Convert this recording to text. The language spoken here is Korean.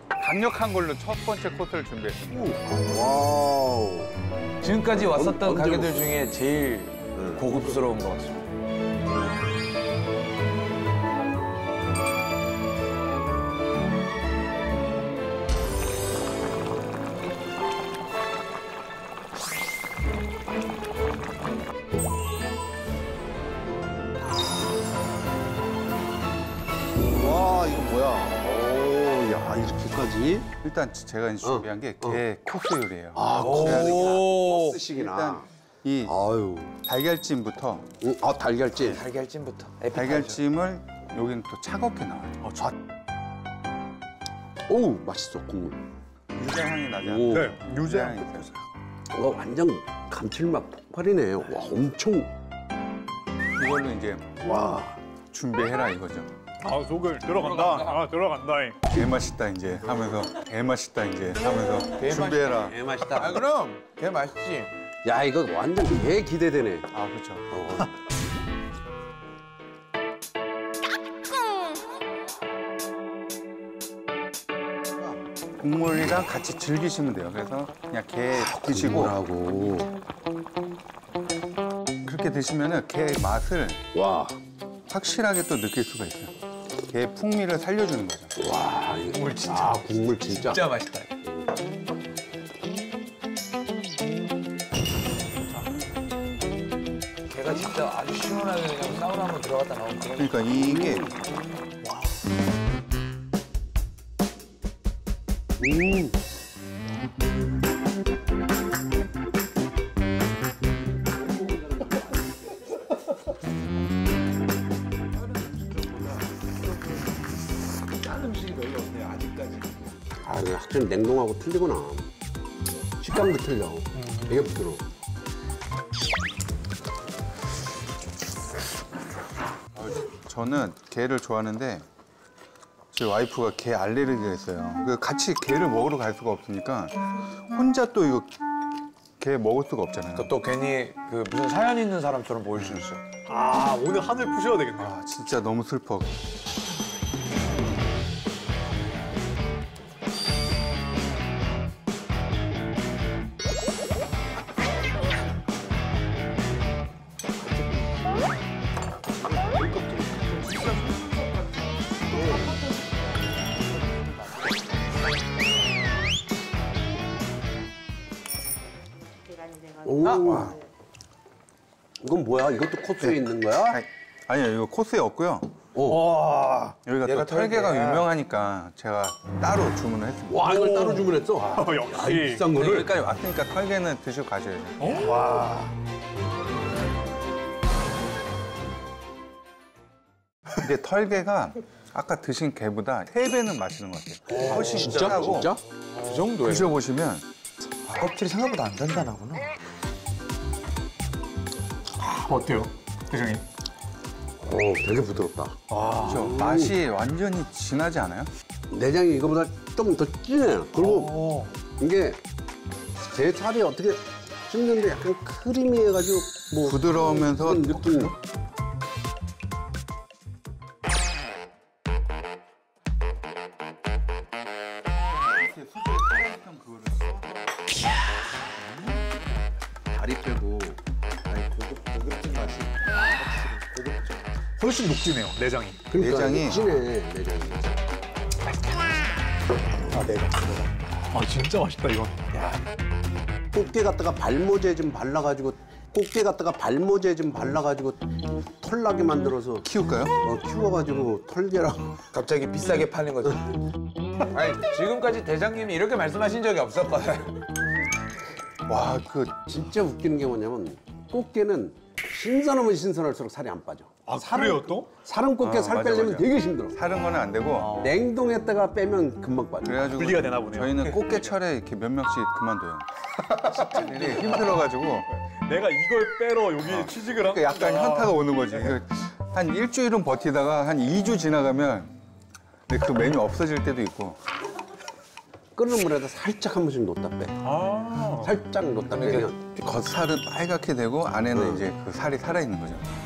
강력한 걸로 첫 번째 코스를 준비했습니다. 와우. 지금까지 왔었던 가게들 중에 제일 고급스러운 것 같습니 이렇게까지? 일단 제가 이제 준비한 게 게 코스 요리예요. 아, 오. 코스식이나. 일단 이 아유. 달걀찜부터 음, 아, 달걀찜. 달걀찜부터. 달걀찜을 여기는 또 차갑게 나와요. 오우, 맛있어, 국물. 유자향이 나지 오. 않아요? 네, 유자향이 있어요. 와, 완전 감칠맛 폭발이네. 와, 엄청. 이걸로 이제 와. 준비해라 이거죠. 아 속을 들어간다. 아 들어간다. 개 맛있다 이제 하면서 개 맛있다 이제 하면서 준비해라. 개 맛있다. 아 그럼 개 맛있지. 야, 이거 완전 개 기대되네. 아 그렇죠. 어. 국물이랑 같이 즐기시면 돼요. 그래서 그냥 게 드시고 뭐라고. 그렇게 드시면은 게 맛을 와. 확실하게 또 느낄 수가 있어요. 게 풍미를 살려주는 거죠. 와, 이 국물 진짜. 아, 국물 진짜. 진짜 맛있다. 개가 진짜 아주 시원하게 그냥 사우나 한번 들어갔다 나온 그런. 그러니까 이게 음. 아, 이거 확실히 냉동하고 틀리구나. 식감도 틀려. 되게 부드러워. 저는 게를 좋아하는데 제 와이프가 게 알레르기가 있어요. 그 같이 게를 먹으러 갈 수가 없으니까 혼자 또 이거 게 먹을 수가 없잖아요. 또 괜히 그 무슨 사연 있는 사람처럼 보일 수 있어. 아 오늘 하늘 푸셔야 되겠네. 아 진짜 너무 슬퍼. 오. 이건 뭐야? 이것도 코스에 있는 거야? 아니, 아니요 이거 코스에 없고요. 와. 여기가 또 얘가 털개가 털개야. 유명하니까 제가 따로 주문을 했습니다. 와, 이걸 따로 주문했어? 어, 아, 이 역시. 비싼 거를? 여기까지 왔으니까 털개는 드시고 가셔야죠. 와. 근데 털개가 아까 드신 게보다 세배는 맛있는 것 같아요. 훨씬 진짜? 진짜? 그 정도예요. 드셔보시면 껍질이 생각보다 안 단단하구나. 어때요, 대장님? 오, 되게 부드럽다. 그렇죠. 맛이 완전히 진하지 않아요? 내장이 이거보다 좀더 진해. 그리고 이게 제 살이 어떻게 씹는데 약간 크리미해가지고 뭐 부드러우면서 그런 느낌. 다리 빼고 아니 고급 고급진 맛이 훨씬 녹진해요 내장이. 그러니까 내장이- 진해 내장이. 아 진짜 맛있다 이거. 꽃게 갖다가 발모제 좀 발라가지고 꽃게 갖다가 발모제 좀 발라가지고 털 나게 만들어서 키울까요? 어, 키워가지고 털개랑 갑자기 비싸게 파는 거죠. 아니 지금까지 대장님이 이렇게 말씀하신 적이 없었거든. 와, 그 진짜 웃기는 게 뭐냐면 꽃게는 신선하면 신선할수록 살이 안 빠져. 아 그래요 또? 사람 꽃게 어, 살 맞아, 빼려면 맞아. 되게 힘들어. 사는 거는 안 되고 냉동했다가 빼면 금방 빠져. 그래가지고 분리가 되나 보네요. 저희는 꽃게철에 이렇게 몇 명씩 그만둬요. 식자들이 힘들어가지고 내가 이걸 빼러 여기 취직을 한. 그 약간. 현타가 오는 거지. 그한 일주일은 버티다가 한 2주 지나가면 근데 그 메뉴 없어질 때도 있고 끓는 물에다 살짝 한 번씩 놓다 빼. 아. 살짝 놓다 빼면 겉살은 빨갛게 되고 안에는 이제 그 살이 살아 있는 거죠.